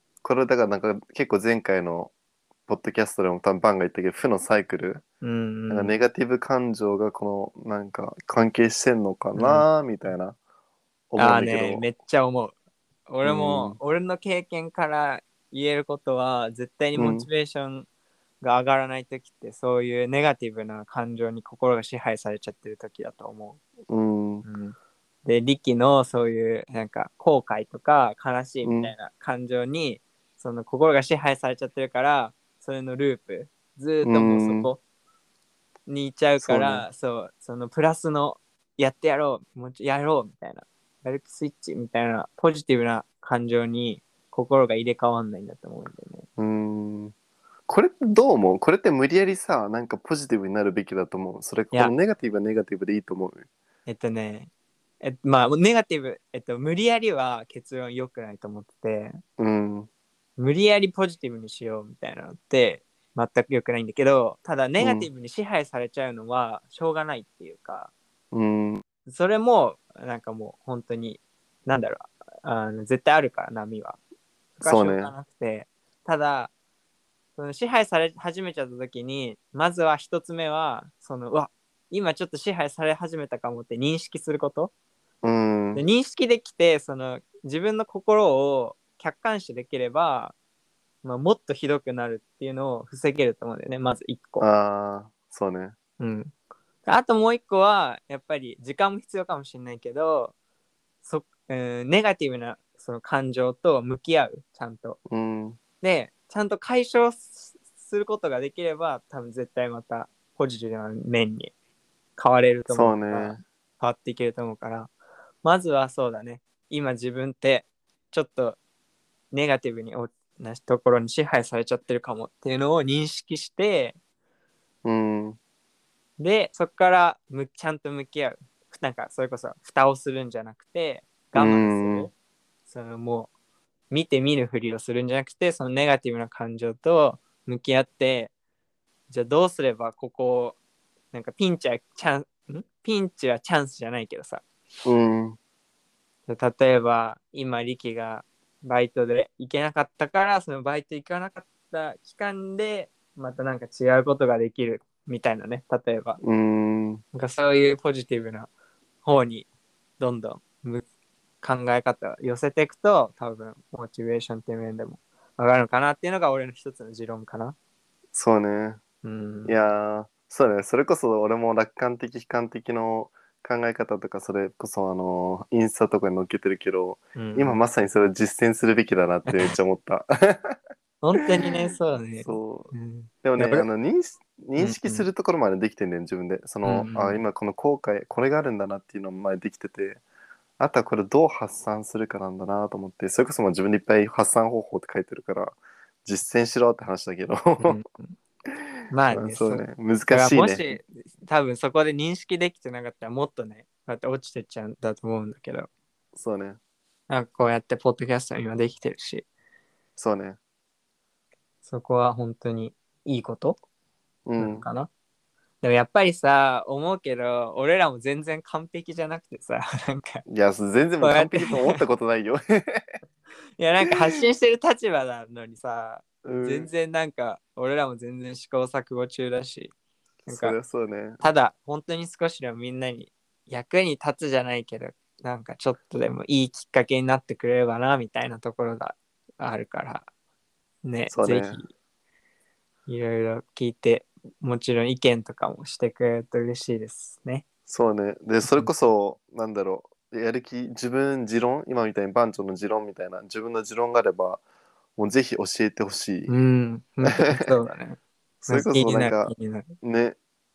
これだからなんか結構前回のポッドキャストでも多分バンが言ったけど負のサイクル、うん。なんかネガティブ感情がこのなんか関係してんのかなみたいな思うああんだねけ、ど、めっちゃ思う。俺うも、ん俺の経験から言えることは、絶対にモチベーションが上がらない時って、そういうネガティブな感情に心が支配されちゃってる時だと思うんう。で、リキのそういう、なんか、後悔とか悲しいみたいな感情に、その心が支配されちゃってるから、それのループ、ずーっともうそこにいっちゃうから、そう,、そのプラスのやってやろう、もうちょやろうみたいな、やる気スイッチみたいな、ポジティブな感情に心が入れ替わんないんだと思うんだよね。うんこれってどう思うこれって無理やりさなんかポジティブになるべきだと思うそれかいこやのネガティブはネガティブでいいと思うえっとね、えまあ、ネガティブ、えっと、無理やりは結論良くないと思ってて、うん無理やりポジティブにしようみたいなのって、全く良くないんだけど、ただネガティブに支配されちゃうのはしょうがないっていうか、うんそれも、なんかもう本当に、なんだろう、あの絶対あるから、波は。そうねしょがなくて、ただ、その支配され始めちゃった時に、まずは一つ目は、その、うわ、今ちょっと支配され始めたかもって認識すること。うんで認識できて、その、自分の心を客観視できれば、まあ、もっとひどくなるっていうのを防げると思うんだよね、まず一個。ああそうねうん、あともう一個はやっぱり時間も必要かもしれないけどそ、うんネガティブなその感情と向き合うちゃんと。うんでちゃんと解消すすることができれば多分絶対またポジティブな面に変われると思そううからね変わっていけると思うから、まずはそうだね。今自分って、ちょっとネガティブにおなところに支配されちゃってるかもっていうのを認識して、うん。で、そこからむちゃんと向き合う。なんか、それこそ、蓋をするんじゃなくて、我慢すうる。そのもう、見て見ぬふりをするんじゃなくて、そのネガティブな感情と向き合って、じゃあどうすればここを、なんかピンチはチャン、んピンチはチャンスじゃないけどさ、うん。例えば今リキがバイトで行けなかったからそのバイト行かなかった期間でまたなんか違うことができるみたいなね例えばうん。なんかそういうポジティブな方にどんどんむ考え方を寄せていくと多分モチベーションっていう面でも上がるのかなっていうのが俺の一つの持論かなそうね。うんいやーそうだね。それこそ俺も楽観的、悲観的の考え方とか、それこそあの、インスタとかに載っけてるけど、うん今まさにそれを実践するべきだなってめっちゃ思った。本当にねそうだ ねそう。うんでもね、いや俺あの認識認識するところまでできてんねん、自分で。その、うんうんあ今この後悔、これがあるんだなっていうのも前できてて、あとはこれどう発散するかなんだなと思って、それこそもう自分でいっぱい発散方法って書いてるから、実践しろって話だけど。 うんまあねそうね、難だしかいらもね。し多分そこで認識できてなかったらもっとねだって落ちてっちゃうんだと思うんだけどそうね。なんかこうやってポッドキャストも今できてるしそうね。そこは本当にいいことうなんの。かな、でもやっぱりさ思うけど俺らも全然完璧じゃなくてさ なんかいや、全然もう完璧と思ったことない よ。いやなんか発信してる立場なのにさ、うん全然なんか俺らも全然試行錯誤中だしなんそかりゃそうね。ただ本当に少しでもみんなに役に立つじゃないけどなんかちょっとでもいいきっかけになってくれればなみたいなところがあるからねそうねぜひいろいろ聞いてもちろん意見とかもしてくれると嬉しいですね。そうね。で、それこそ、なんだろう。やる気、自分、持論、今みたいに番長の持論みたいな、自分の持論があれば、もうぜひ教えてほしい。うん、本当にそうだね。 それこそ、なんか、気になる気になるね。